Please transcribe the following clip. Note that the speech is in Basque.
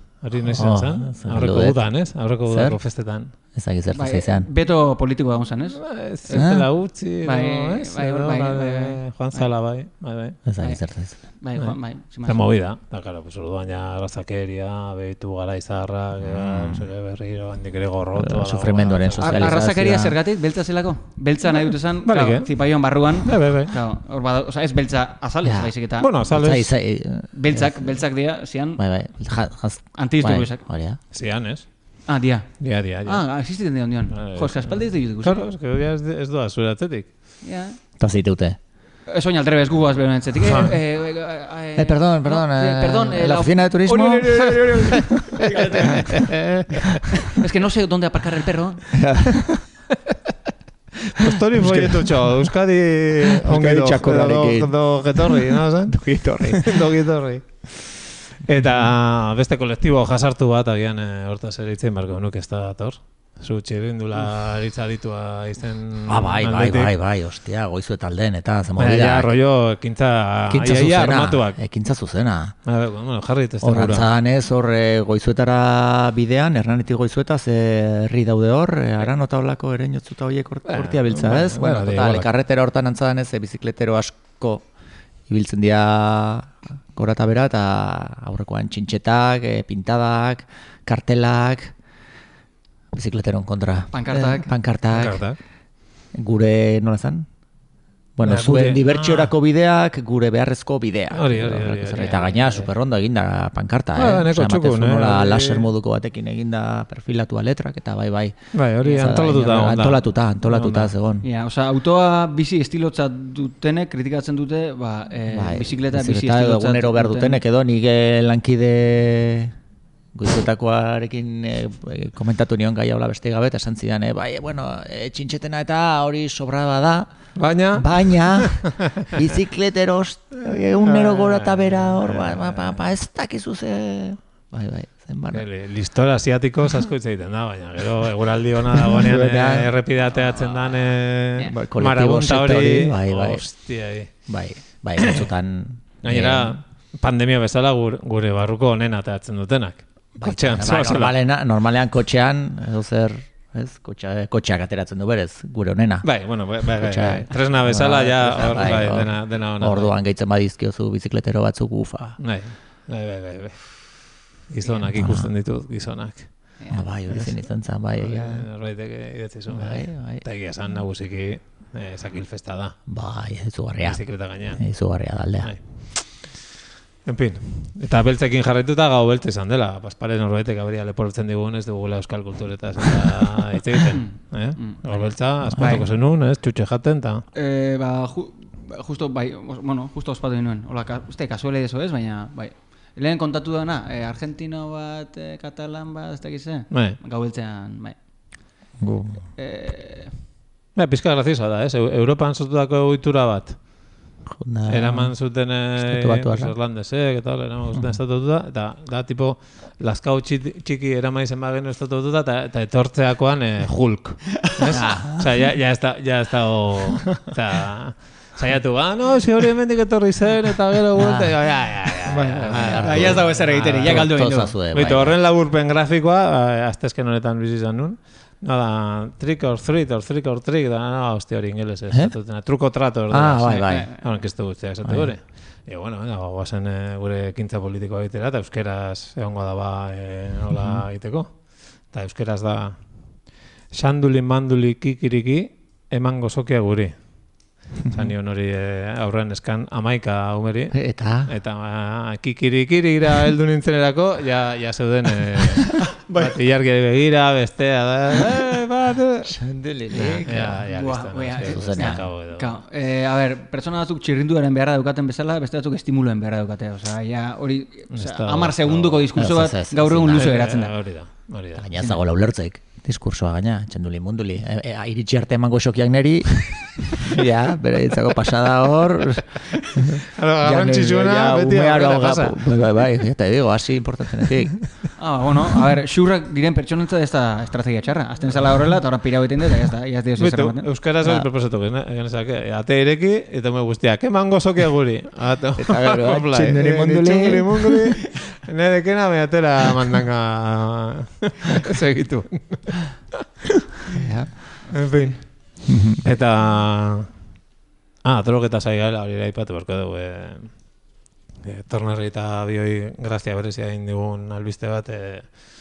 Hori noiz izan Oh, zen? zen Aurreko ludet. udan, ez? Aurreko Zer? udako festetan. Ezak izertu Bai, zeizan. beto politikoa egon zen, ez? Ba, Ez zela utzi, Bai, edo, ez? bai, Edo, bai, la bai, de bai. Juan Zala, bai, bai, bai. Ezak Bai. izertu zeizan. Bai, joan, bai, sin Eta más. movida, da, karo, pues orduan ja arrazakeria, behitu gara izarra, mm. zure berriro, handik ere gorroto. ala, Sufrimenduaren ala, Ar- sozializazioa. Arrazakeria zergatik, beltza zelako? Beltza nahi dut esan, Balik, claro, eh? zipaioan barruan. Bai, bai, bai. Claro, hor bada- osea, ez beltza azalez, Ja. baizik eta... Bueno, sales, Beltzak, beltzak dira, zian... Bai, bai. Ja, jaz... Antidisturbiozak. Bai, Hori da. zian, ez? Ah, dia. Dia, dia, Bai, dia. Ah, existiten dion dion. Bai, bai. Jo, eska espaldi ez dut ikusi. Claro, es que dia ez, ez doa zure atzetik. Ja. Eta zitute. Ez oin aldrebez guaz behar nintzetik. Bai. Eh, eh, eh, eh, Eh, perdón, no, perdón. eh, eh, perdón. eh, la oficina de turismo. Ori, ori, ori, ori, ori. Es que no sé dónde aparcar el perro. Postori proiektu txo, Euskadi ongi do, txakorarekin. do, do getorri, no zen? Do getorri. do getorri. Eta beste kolektibo jasartu bat agian eh, hortaz ere itzen barko nuk ez da dator. Zu txirrindula eritza ditua izen... Ah, bai, bai, bai, bai, ostia, goizu eta alden, eta Baina, Bai, ja, zemodira. rollo, ekintza, Ekintza iaia zuzena. armatuak. Ekintza zuzena. A ver, bueno, jarri testen gura. Horratzan ez, hor eh, goizuetara bidean, hernanetik goizueta, ze herri daude hor, eh, arano tablako ere inotzuta horiek hor- Bueno, hortia biltza bueno, ez. bueno, Bueno, da total, igualak. karretera hortan antzadan ez, eh, bizikletero asko ibiltzen dira gora eta bera, eta aurrekoan txintxetak, eh, pintadak, kartelak, bizikleteron kontra. Pankartak. Eh, pankartak. Kartak. Gure, nola zan? Bueno, Ba, gure- ah. zuen dibertsiorako bideak, gure beharrezko bidea. Hori, hori, hori, Horrelako zerbait. hori, Eta hori, gaina, hori. superrondo eginda pankarta, Ba, eh? nahiko Osea, ematen txukun, zuen eh, nola hori- laser moduko batekin eginda perfilatua letrak, eta bai, bai. Bai, hori Ez da, antolatuta inor- egon da. Antolatuta, antolatuta Egon da. zegoen. Ja, oza, autoa bizi estilotza dutenek kritikatzen dute, ba, eh, bizikleta, bizi bizikleta edo estilotza Bai, egunero behar duten- dutenek edo nire lankide goizutakoarekin eh, komentatu nion gai hola beste gabe, eta esan zidan, eh, bai, bueno, eh, txintxetena eta hori sobrada da, Baina, Baina, bizikleteros, eh, egunero gora eta bera, hor, ba, ba, ba, ba, ez dakizu ze... Bai, bai, zen bana. Ele, listor asiatiko asko hitz egiten da, baina gero eguraldi ona dagoenean Zuenean. eh, errepidea ateatzen dan eh, Ba, kolektibo marabunta sekte hori, hori, bai, bai. hostia. eh. Bai, bai, batzutan... Gainera, pandemia bezala gur- gure barruko honen ateatzen dutenak. Kotxean, Ba, zoazela. normalena, normalean kotxean, edo zer, ez, kotxa, kotxeak ateratzen du berez, gure onena. Bai, bueno, bai, bai, bai, Kotxa- bai. Tresna bezala, ja, tresna, hor, bai, hor. dena, dena ona. Orduan gehitzen badizkiozu bizikletero batzuk ufa. Bai, bai, bai, bai, bai. Gizonak ikusten ditut, gizonak. Ah, bai, hori zen izan zen, bai, egia. Norbaitek eh, idatzi zuen. Bai, bai. bai. Eta egia esan nagusiki eh, zakil festa da, Bai, izugarria. bizikleta gainean. Izugarria da aldea. Bai. En fin, eta beltzekin jarraituta gau beltze izan dela. Paspare norbaitek aberia leportzen digun ez dugula euskal kulturetaz eta hitz egiten. Eh? Gau beltza, aspatuko zenun, ez, txutxe jaten, eta... Eh, ba, ju, ba, justo, bai, os- bueno, justo ospatu dinuen. Hola, ka, uste, kasuele eso ez, baina, bai. Lehen kontatu dana, eh, Argentino bat, eh, Katalan bat, ez dakiz, eh? Bai. Gaueltzean, bai. Gu- Eh, Bai, Ba, pizka graziosa da, ez? Eu- Europan sortutako egitura bat. Junda, Eraman zuten eh, Estatu Batuarra. pues, irlandesek eta hola, eraman zuten estatututa, eta da, tipo, laskau txit- txiki eraman izen bagenu estatututa, eta, eta etortzeakoan eh, Hulk. Ez? Osea, ja, ja, ez da, ja ez da, o, eta, saiatu, ah, no, si hori hemendik etorri zen, eta gero gulte, ja, ja, ja, ja, ja, Ah, ja ez dago ezer egiterik, ja galdu egin du. Tozazue, bai. Beitu, horren laburpen grafikoa, eh, aztezken honetan bizi izan nun. Nada, trick or treat, or trick or trick, da, no, hostia hori ingeles ez. Eh? Eh? Truko trato, Ah, bai, bai. Hau, kestu guztia, esate gure. E, bueno, venga, ba, guazen eh, gure kintza politikoa egitera, eta euskeraz egongo da ba, eh, nola Mhm. egiteko. Eta euskeraz da, xanduli manduli kikiriki, eman gozokia guri. Zanion hori eh, aurren eskan amaika umeri. Bai. Eta, Eta ba, kikirikirira heldu nintzenerako, ja, ja zeuden eh, bat ilargiari begira, bestea da, eh, bat, eh. Ja, ja, Buah, listan, oia, eh, hasi, zuzenean gau edo. Ka, eh, a ber, pertsona batzuk txirrinduaren beharra daukaten bezala, beste batzuk estimuluen beharra daukate. Osea, ja, hori, Ez osea, da- amar segunduko diskurso Ez, bat ez, ez, gaur egun ezin luzo Eh, geratzen da. Hori da, hori da. gaina ez dago laulertzeik. Diskursoa gaina, txanduli munduli. E, e, iritsi arte emango xokiak neri, ja, bere ditzako pasada hor. Claro, Ja, garrantzitsuena ja, beti ume aurrera aroa pasa. gapu. Bai, bai, bai, ja te digo, hasi importantenetik. Ah, ba, bueno, a ber, xurrak diren pertsonentza ez da estrategia txarra. Azten zala horrela, eta horra pira egiten dut, eta ez da, iaz dioz Bitu, izan ematen. euskaraz Ah. hori proposatu gena- genezak, eh, ate ireki eta ume guztiak, eman gozokia guri. Ato, Eta gero, ah, Hoplai, txinduri eh, ni munduli. txinduri munduli, nire kena me atera mandanga segitu. Ja. En fin. Eta... Ah, drogeta zaigala hori ere aipatu beharko dugu. Eh, eh, Tornerri eta bioi grazia berezia egin digun albiste bat eh,